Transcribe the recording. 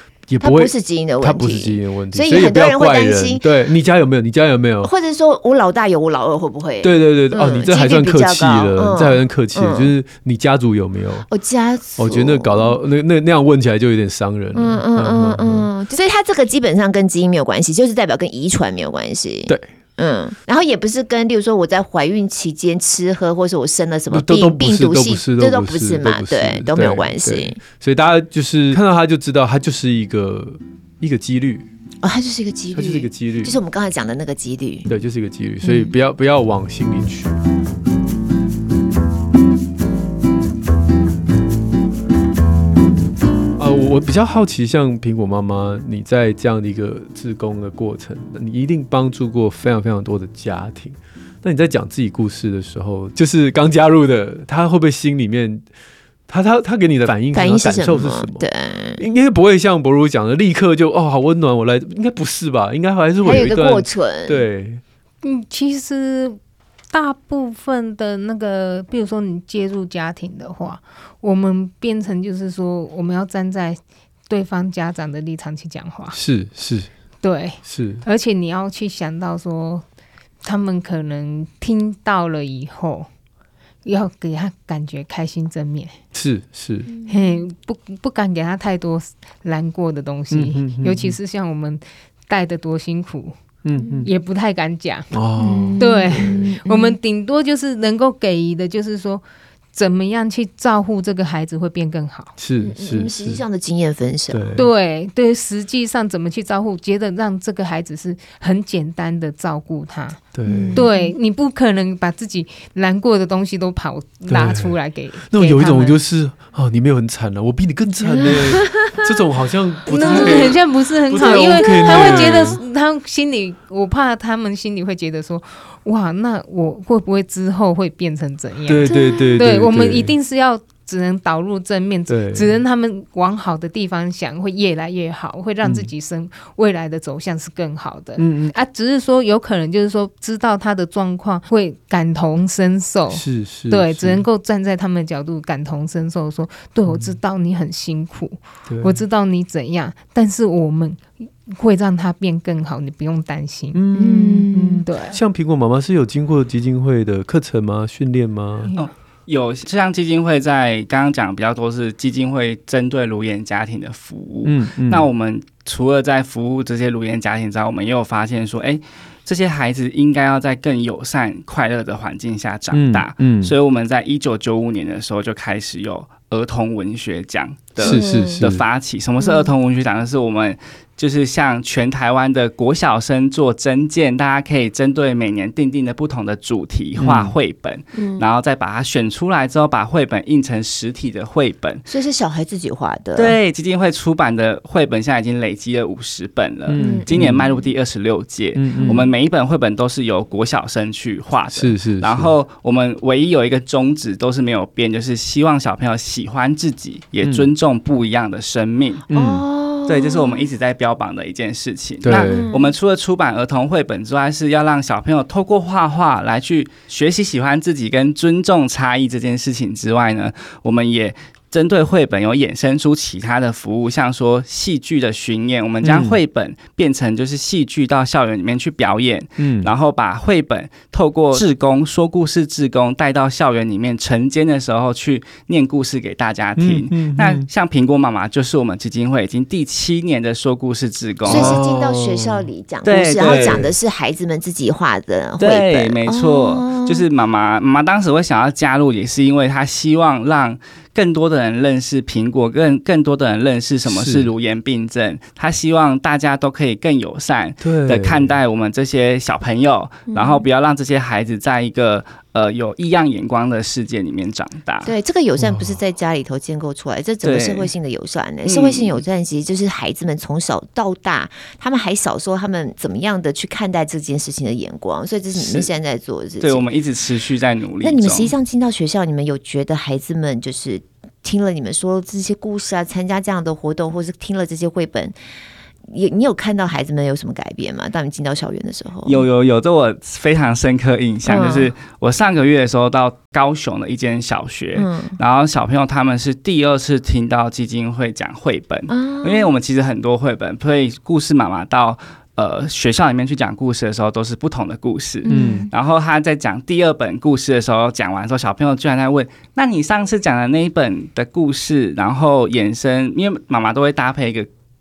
也它不会不，是基因的它问不是基题。因的问题，所以所以也很不多要人会怪担心人。对你家有没有？你家有没有？或者说我老大有，我老二会不会？，对对对，哦，嗯你这还算客几气率比较了，高你这还算客气了，嗯就是你家族有没有？我家族，我觉得那搞到那那那样问起来就有点伤人了。嗯嗯嗯嗯，所以它这个基本上跟基因没有关系，就是代表跟遗传没有关系。对。嗯，然后也不是跟，例如说我在怀孕期间吃喝，或者是我生了什么都都病病不是毒都性不是，这都都不不是是嘛都，不是对，都没有对关系对。所以大家就是看到它就知道，它就是一个一个几率，哦，它就是一个几它就是一个率，几率就，是我们刚才讲的那个几率。对，就是一个几率。所以不要不要往心里去。啊，我我比较好奇，像苹果妈妈，你在这样的一个自工的过程，你一定帮助过非常非常多的家庭。那你在讲自己故事的时候，就是刚加入的，他会不会心里面，他他他给你的反应、反应感什受是么什么？对，应该不会像博如讲的，立刻就哦好温暖，我来，应该不是吧？应该还是还会有一一个过段程。，对，嗯，其实大部分的那个，比如说你介入家庭的话，我们变成就是说，我们要站在对方家长的立场去讲话，是是对，是，而且你要去想到说，他们可能听到了以后。要给他感觉开心正面，是是，嘿，不不敢给他太多难过的东西，嗯嗯嗯尤其是像我们带的多辛苦，嗯也不太敢讲。嗯，哦，对，嗯我嗯们顶多就是能够给予的，就是说怎么样去照顾这个孩子会变更好。是我嗯是们实际是，上的经验分享。对，对对，实际上怎么去照顾，觉得让这个孩子是很简单的照顾他。对，对你不可能把自己难过的东西都跑拉出来给那种有一种就是是啊，你没有很惨了，我比你更惨呢，这种好像不 那太个很像不是很不好，太因为 OK 呢他会觉得他心里，我怕他们心里会觉得说，哇，那我会不会之后会变成怎样？对对对对我们一定是要只能导入正面，对只只能他们往好的地方想，会越来越好，会让自己生、嗯未来的走向是更好的。嗯啊，只是说有可能就是说知道他的状况会感同身受嗯，，是是，对，是只能够站在他们的角度感同身受说对，我知道你很辛苦，嗯对我知道你怎样，但是我们会让他变更好，你不用担心。嗯，对，像苹果妈妈是有经过基金会的课程吗？训练吗？哦有这项基金会在刚刚讲比较多是基金会针对卢岩家庭的服务。嗯嗯，那我们除了在服务这些卢岩家庭之外，我们也有发现说，哎、这些孩子应该要在更友善、快乐的环境下长大。嗯，嗯所以我们在一九九五年的时候就开始有儿童文学奖的是是是的发起。什么嗯是儿童文学奖？就是我们就是向全台湾的国小生做征件，大家可以针对每年定定的不同的主题画嗯绘本，然后再把它选出来之后，把绘本印成实体的绘本。所以是小孩自己画的。，对，基金会出版的绘本现在已经累积了五十本了，嗯今年迈入第二十六届。嗯我们每一本绘本都是由国小生去画的，是是，然后我们唯一有一个宗旨都是没有变，就是希望小朋友喜欢自己，也嗯尊重不一样的生命。是嗯哦，对，这是我们一直在标榜的一件事情。对那嗯我们除了出版儿童绘本之外，是要让小朋友透过画画来去学习喜欢自己跟尊重差异这件事情之外呢，我们也。针对绘本有衍生出其他的服务，像说戏剧的巡演，我们将嗯绘本变成就是戏剧到校园里面去表演，嗯然后把绘本透过志工说故事，志工带到校园里面晨间的时候去念故事给大家听。嗯嗯那嗯像苹果妈妈就是我们基金会已经第七年的说故事志工所以哦是进到学校里讲故哦对事，然后对讲的是孩子们自己画的绘对，本，没错，哦就是妈妈妈妈当时会想要加入，也是因为她希望让更多的人认识苹果，更更多的人认识什么是是乳炎病症。他希望大家都可以更友善对的看待我们这些小朋友，嗯然后不要让这些孩子在一个呃有异样眼光的世界里面长大。对，这个友善不哦是在家里头建构出来，这整个对社会性的友善呢、嗯社会性友善其实就是孩子们从小到大，他们还小时候他们怎么样的去看待这件事情的眼光，所以这是你们是现在在做的事对，我情。们一直持续在努力那中。你们实际上进到学校，你们有觉得孩子们就是听了你们说这些故事啊，参加这样的活动，或是听了这些绘本，也你有看到孩子们有什么改变吗？当你进到校园的时候，有有有，这我非常深刻印象，哦嗯就是我上个月的时候到高雄的一间小学，嗯然后小朋友他们是第二次听到基金会讲绘本，啊因为我们其实很多绘本，所以故事妈妈到呃学校里面去讲故事的时候都是不同的故事。嗯然后他在讲第二本故事的时候，讲完之后，小朋友居然在问：“那你上次讲的那一本的故事，然后衍生，因为妈妈都会搭配一个